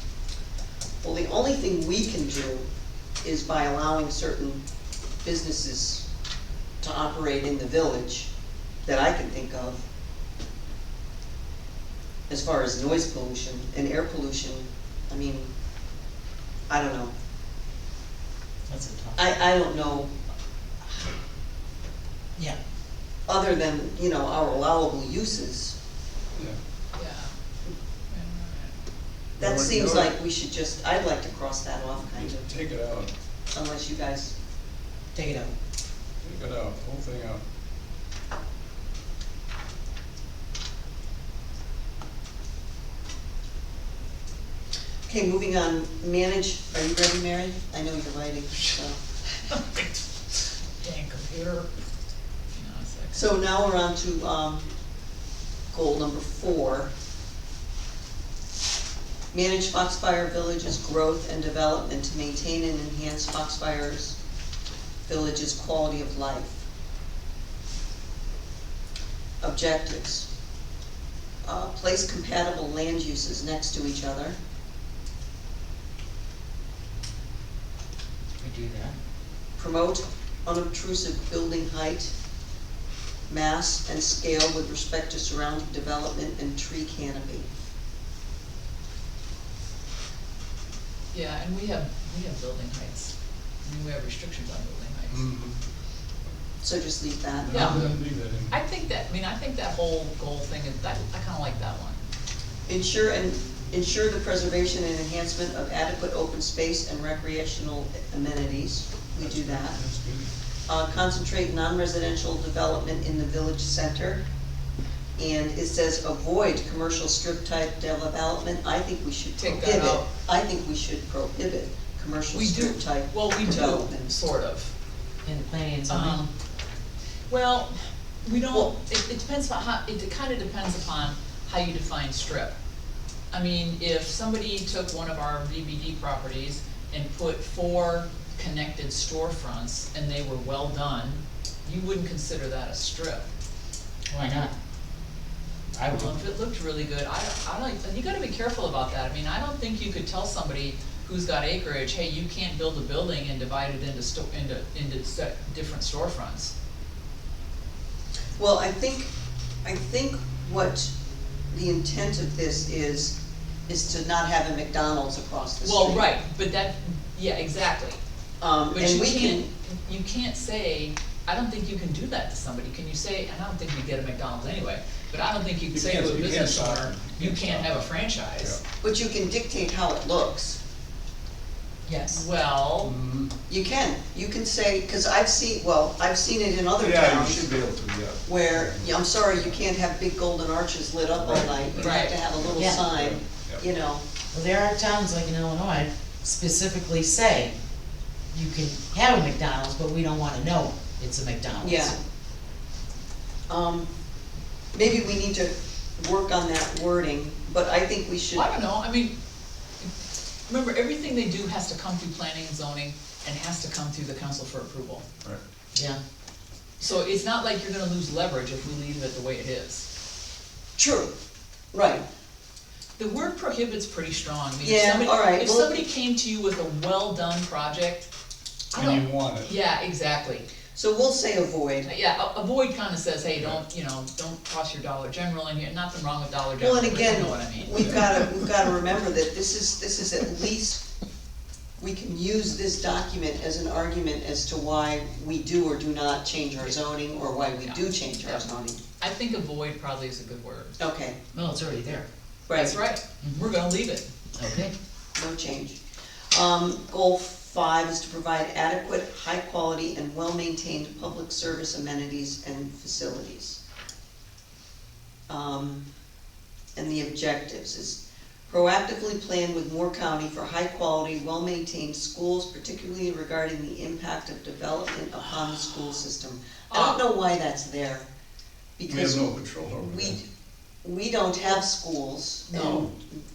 Well, the only thing we can do is by allowing certain businesses to operate in the village that I can think of. As far as noise pollution and air pollution, I mean, I don't know. That's a tough, I, I don't know, yeah. other than, you know, our allowable uses. Yeah. Yeah. That Well, seems you're- like we should just, I'd like to cross that off, kind of, Take it out, unless you guys, Take it out. take it out, whole thing out. okay, moving on, manage, are you ready, Mary? I know you're writing, so. Dang computer. Hang on a second. So now we're on to, um, goal number four. Manage Foxfire Village's growth and development to maintain and enhance Foxfire's village's quality of life. Objectives. Uh, place compatible land uses next to each other. We do that. Promote unobtrusive building height, mass, and scale with respect to surrounding development and tree canopy. Yeah, and we have, we have building heights. I mean, we have restrictions on building Mm. heights. Mm-hmm. So just leave that. Yeah. Leave that in. I think that, I mean, I think that whole goal thing is, I, I kinda like that one. Ensure and, ensure the preservation and enhancement of adequate open space and recreational amenities. We do that. That's good. Uh, concentrate non-residential development in the village center. And it says avoid commercial strip type development. I think we should Take that prohibit. out. I think we should prohibit commercial We do, strip type well, we do, development. sort of. In the planning and zoning, Um, Well, we don't, Well- it, it depends upon how, it kinda depends upon how you define strip. I mean, if somebody took one of our VBD properties and put four connected storefronts and they were well done, you wouldn't consider that a strip. why not? I would. Well, if it looked really good, I, don't- I don't, you gotta be careful about that, I mean, I don't think you could tell somebody who's got acreage, hey, you can't build a building and divide it into sto- into, into se- different storefronts. Well, I think, I think what the intent of this is, is to not have a McDonald's across the street. Well, right, but that, yeah, exactly, Um, But and you we can, can't, you can't say, I don't think you can do that to somebody, can you say, and I don't think you get a McDonald's anyway, but I don't think you can You say can't- to a you can't business stop owner, them. You you can't can't stop have a them." franchise. but you can dictate how it looks. Yes. Well, Mhm. You can, you can say, cause I've seen, well, I've seen it in other Yeah, you towns should be able to, yeah. where, yeah, I'm sorry, you can't have big golden arches lit up all Right. night. You have Right. to have a little Yeah. sign, Yeah. you know, Well, there are towns like in Illinois specifically say, you can have a McDonald's, but we don't wanna know it's a McDonald's. yeah. Um, maybe we need to work on that wording, but I think we should. I don't know, I mean, remember, everything they do has to come through planning and zoning and has to come through the council for approval. Right. Yeah, So it's not like you're gonna lose leverage if we leave it the way it is. True, right. The word prohibits pretty strong, I mean, if Yeah, somebody, all right, if well- somebody came to you with a well-done project, I don't. And you want it. Yeah, exactly. So we'll say avoid. Yeah, a- avoid kinda says, hey, don't, you know, don't cross your Dollar General, and you're, nothing wrong with Dollar Well, General, and but you again, know what I mean? we've gotta, we've gotta remember that this is, this is at least, we can use this document as an argument as to why we do or do not change our zoning, or why we do change our Yeah. zoning. I think avoid probably is a good word. Okay, well, it's already there, That's right, right, we're gonna leave it. okay. no change. Um, goal five is to provide adequate, high-quality, and well-maintained public service amenities and facilities. Um, and the objectives is proactively plan with Moore County for high-quality, well-maintained schools, particularly regarding the impact of development upon the school system. I don't know why that's there, We have because no control over we, that. we don't have schools. and- No.